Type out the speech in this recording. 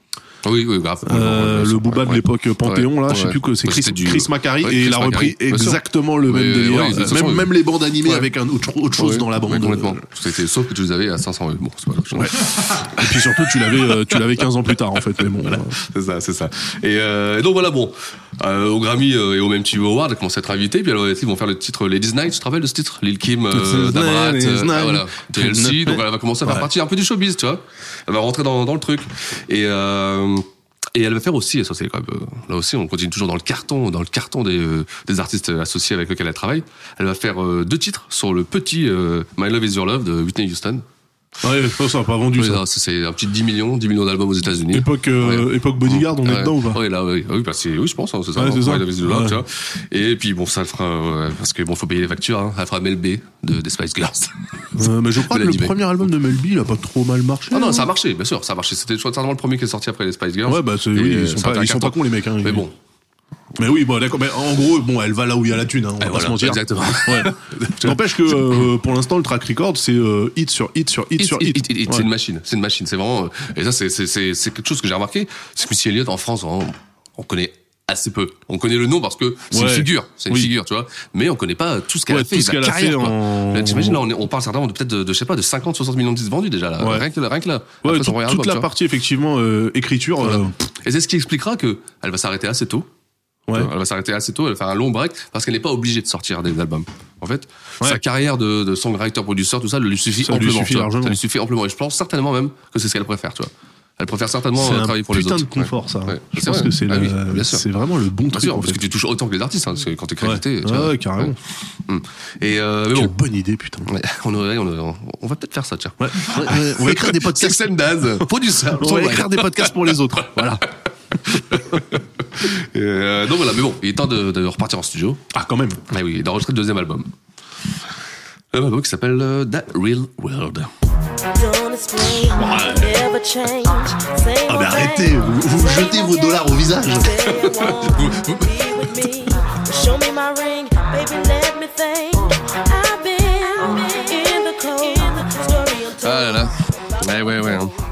Ah Oui, oui, grave. Euh, Ouais, le ouais, Booba de ouais. l'époque Panthéon là, Ouais, je sais ouais. plus que c'est Ouais, Chris, c'était du- Chris Macari Ouais, et Chris il a repris Macari, bien sûr. exactement le Ouais, même ouais, délire, ouais, de toute façon, même, oui. même les bandes animées Ouais. avec un autre, autre chose Ouais, dans la ouais, bande. complètement. C'était- Sauf que tu les avais à 500 000. Bon, c'est pas grave. Ouais. Et puis surtout tu l'avais euh, tu l'avais 15 ans plus tard en fait, mais bon. euh, C'est ça, c'est ça. Et, euh, et donc voilà, bon, euh, au Grammy euh, et au même TV Award, elle commence à être invitée. Puis alors, ils vont faire le titre Ladies Night, tu te rappelles de ce titre Lil Kim, euh, Ladies Damrat, Night, euh, Ladies ah, Night. voilà, TLC. Donc elle va commencer à faire Ouais. partie un peu du showbiz, tu vois. Elle va rentrer dans, dans le truc. Et, euh, et elle va faire aussi, et ça c'est quand même, euh, là aussi on continue toujours dans le carton, dans le carton des, euh, des artistes associés avec lesquels elle travaille. Elle va faire euh, deux titres sur le petit euh, My Love Is Your Love de Whitney Houston. Ouais, ça ça a pas vendu Oui, ça. ça, C'est un petit 10 millions, 10 millions d'albums aux États-Unis. Époque euh, époque bodyguard, on est Ouais. dedans ou pas Ouais, là, oui, Ah oui, bah, c'est- oui, je pense, hein, c'est ça. Ouais, hein, c'est ça. ouais, la visite de l'art, Ouais. tu vois. Et puis bon, ça le fera, euh, parce que bon, faut payer les factures. Hein. Elle fera Mel B de des Spice Girls. Euh, mais je crois que Voilà, le dis-moi. premier album de Melby, il a pas trop mal marché. ah non, hein. ça a marché, bien sûr, ça a marché. C'était certainement le premier qui est sorti après les Spice Girls. Ouais, bah, c'est- Et, oui, euh, ils sont ça a pas- fait un ils sont pas carton. cons, les mecs, hein. Mais bon, Mais oui, bon, d'accord. Mais en gros, bon, elle va là où il y a la thune, hein, on va Eh pas voilà, se mentir. exactement. Ouais. N'empêche que euh, pour l'instant, le track record, c'est euh, hit sur hit sur hit, It, sur it, hit. it, it, Ouais. C'est une machine, c'est une machine, c'est vraiment. euh, Et ça, c'est- c'est c'est- c'est quelque chose que j'ai remarqué. C'est que Missy Elliott en France, on, on connaît assez peu. On connaît le nom parce que c'est une Ouais. figure, c'est une Oui. figure, tu vois. Mais on connaît pas tout ce qu'elle Ouais, a fait, tout ce la qu'elle a carrière, fait quoi. en- Là, T'imagines, là, on, est- on parle certainement de peut-être de, de, je sais pas, de 50, 60 millions de disques vendus déjà, là. Ouais. Rien que là, rien que là. Ouais, Après, tout- son premier album, toute tu la vois. partie effectivement euh, écriture. Voilà. euh, Et c'est ce qui expliquera que elle va s'arrêter assez tôt. Ouais. Elle va s'arrêter assez tôt, elle va faire un long break parce qu'elle n'est pas obligée de sortir des albums. En fait, Ouais. sa carrière de, de songwriter, producteur, tout ça, lui suffit Ça lui amplement. suffit tu vois. largement. Ça lui suffit amplement. Et je pense certainement même que c'est ce qu'elle préfère, tu vois. Elle préfère certainement C'est euh, un travailler pour les putain autres. de confort, ça. hein. Ouais. Je C'est pense vrai. que c'est Ah le- oui, bien sûr. c'est vraiment le bon Bien truc. sûr, en parce fait. que tu touches autant que les artistes, hein, parce que quand t'es crédité. Ouais. tu vois. Ouais, carrément. Mm. Et euh, mais Quelle bon, bonne idée, putain. Ouais, on, aurait- on, aurait- on va peut-être faire ça, tiens. Ouais. Ouais, On va écrire des podcasts. Sexem Daz, producteur. On va écrire des podcasts pour les autres. Voilà. Euh, donc voilà, mais bon, il est temps de, de repartir en studio. Ah, quand même. Ah oui, et d'enregistrer le deuxième album. Un album qui s'appelle euh, That Real World. Ah, mais arrêtez, vous, vous jetez vos dollars au visage. Show me my ring, baby, let me think. I've been in the cold. Story untold. Ah là là. Ouais, ouais, ouais. hein.